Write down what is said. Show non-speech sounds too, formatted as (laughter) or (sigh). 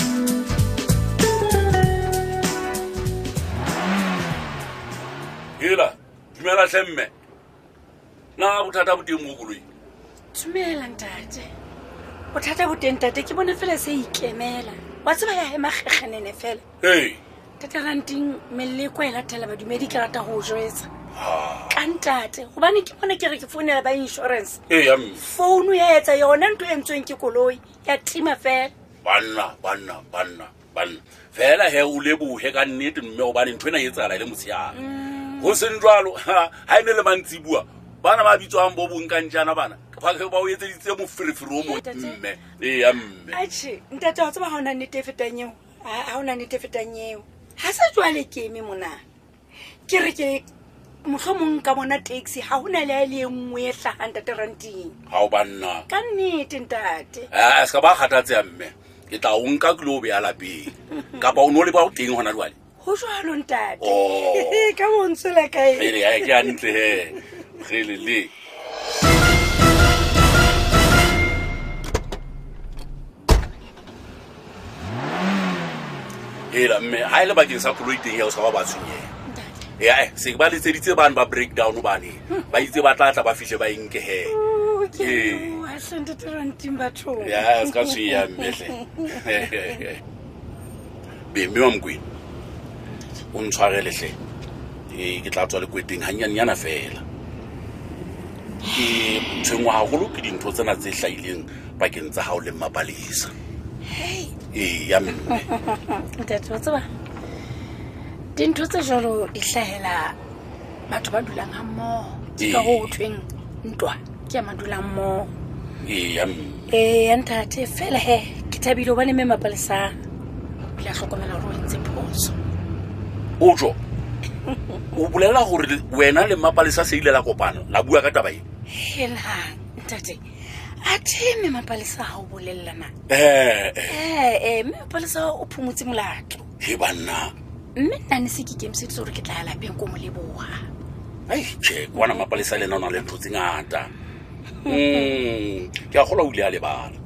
hela dumela hle mme na bothata bo teng mo koloi dumela ntate bothata bo teng tate ke bona fela se ikemela wa tseba ya emakgekgenene fela hei tate ranting melleko e latela badumedi ke rata go jwetsa ka ntate gobane ke bona ke re ke founela ba insurance ee ya mme founu ya etsa yona ntho e ntsweng ke koloi ya tima fela banna banna banna banna fela he o lebohe ka nnete mme gobane ntho ena e tsala e le motsheyana go seng jalo ha ha e ne le mantsi bua bana ba bitswang bo bonkantjana bana ba ke- ba o etseditse moferefere o mo Ntate. mme ee ya mme atšhe ntate wa tseba ga o na nnete e fetang eo ga o na nnete e fetang eo ga se jwale ke eme mona ke re ke motlhomong ka bona taxi ga go na le a le e nngwe e tlhagang tate ranting ga o banna ka nnete ntate a se ka ba kgathatseya mme ke tla o nka kile o beya lapeng kapa o ne o le ba o teng gona jale go jalo ntate Oh. ka bontsela kae ele ya ke hantle he gele le ela mme ha e le bakeng sa koloi teng ya o sa ba ba tshwenyega ee se ke ba letseditse bane ba breakdown bane ba itse ba tla tla ba fihle ba enke he Oh, Ee. atlhantate ranting bathong ya se ka tshwenya (laughs) mmetlhe bembe wa mokwena o ntshwareletlhe ee ke tla tswa lekweteng gannyanyana fela ke tshwengwa gagolo ke dintho tsena tse tlhaileng bakeng tsa gago le mmapalesa ee ya mme ntate wa tseba dintho tse jalo di tlhahela batho ba dulang ga mmogo Ee. ka go thweng ntwa ke ya madulang mmogo ee ya mme ee ya ntate fela he ke thabile gobane me mapalesa bile a tlhokomela gore o entse phoso o jo o bolela gore wena le mmapalesa se ile la kopana la bua ka taba e hela ntate athe me mapalesa ga o bolelelana ee ee mme mapalesa o phomotse molato e banna mme nnane se ke ikemiseditse gore ke tla ya lapeng ko mo leboga ai che kwana mapalesa le nona le ntho tse ngata Mm, ke a gola o ile a lebala